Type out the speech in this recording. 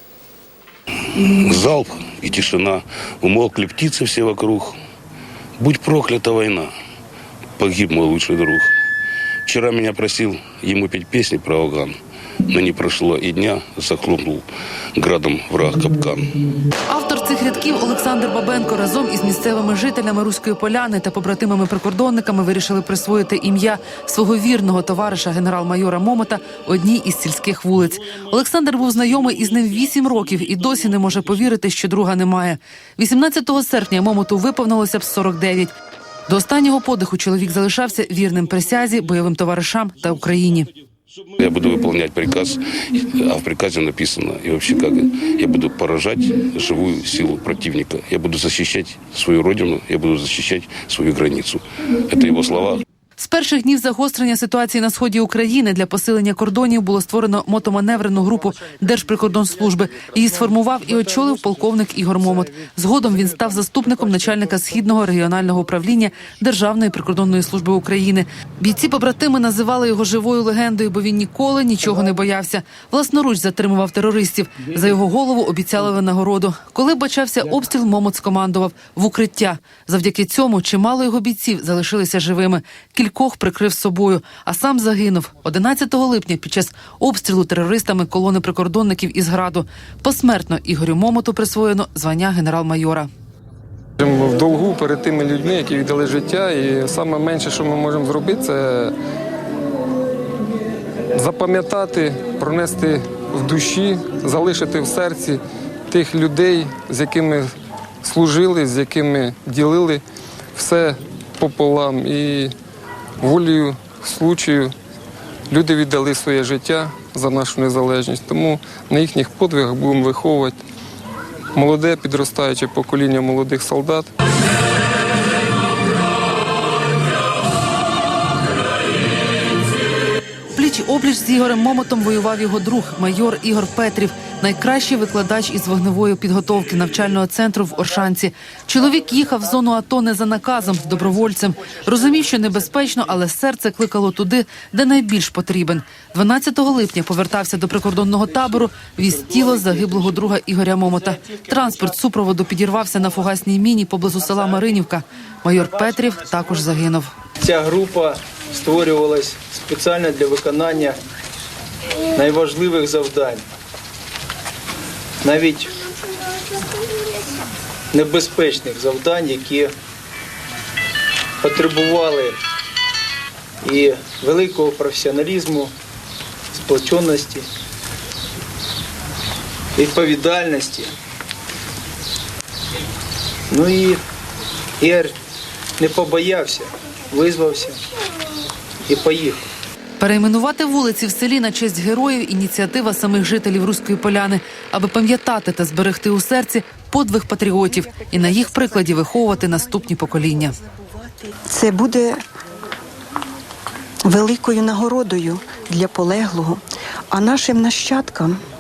Залп и тишина. Умолкли птицы все вокруг. Будь проклята война. Погиб мой лучший друг. Вчера меня просил ему петь песни про Афган. Но не прошло и дня, захлопнул градом враг капкан. Автор цих рядків Олександр Бабенко разом із місцевими жителями Руської поляни та побратимами-прикордонниками вирішили присвоїти ім'я свого вірного товариша генерал-майора Момота одній із сільських вулиць. Олександр був знайомий із ним вісім років і досі не може повірити, що друга немає. 18 серпня Момоту виповнилося б 49. До останнього подиху чоловік залишався вірним присязі, бойовим товаришам та Україні. Я буду выполнять приказ, а в приказе написано, и вообще как, я буду поражать живую силу противника. Я буду защищать свою родину, я буду защищать свою границу. Это его слова. З перших днів загострення ситуації на сході України для посилення кордонів було створено мотоманеврену групу Держприкордонслужби. Її сформував і очолив полковник Ігор Момот. Згодом він став заступником начальника східного регіонального управління Державної прикордонної служби України. Бійці побратими називали його живою легендою, бо він ніколи нічого не боявся. Власноруч затримував терористів. За його голову обіцяли винагороду. Коли бачався обстріл, Момот скомандував в укриття. Завдяки цьому чимало його бійців залишилися живими. Кількох прикрив собою, а сам загинув 11 липня під час обстрілу терористами колони прикордонників із граду. Посмертно Ігорю Момоту присвоєно звання генерал-майора. В долгу перед тими людьми, які віддали життя. І саме менше, що ми можемо зробити, це запам'ятати, пронести в душі, залишити в серці тих людей, з якими служили, з якими ділили все пополам. І волею случаю люди віддали своє життя за нашу незалежність. Тому на їхніх подвигах будемо виховувати молоде підростаюче покоління молодих солдат. Опліч з Ігорем Момотом воював його друг, майор Ігор Петрів, найкращий викладач із вогневої підготовки навчального центру в Оршанці. Чоловік їхав в зону АТО не за наказом, добровольцем. Розумів, що небезпечно, але серце кликало туди, де найбільш потрібен. 12 липня повертався до прикордонного табору, віз тіло загиблого друга Ігоря Момота. Транспорт супроводу підірвався на фугасній міні поблизу села Маринівка. Майор Петрів також загинув. Ця група створювалась спеціально для виконання найважливих завдань. Навіть небезпечних завдань, які потребували і великого професіоналізму, сплоченості, відповідальності. Ну і Ігор не побоявся, визвався і поїхав. Перейменувати вулиці в селі на честь героїв ініціатива самих жителів Руської поляни, аби пам'ятати та зберегти у серці подвиг патріотів і на їх прикладі виховувати наступні покоління. Це буде великою нагородою для полеглого, а нашим нащадкам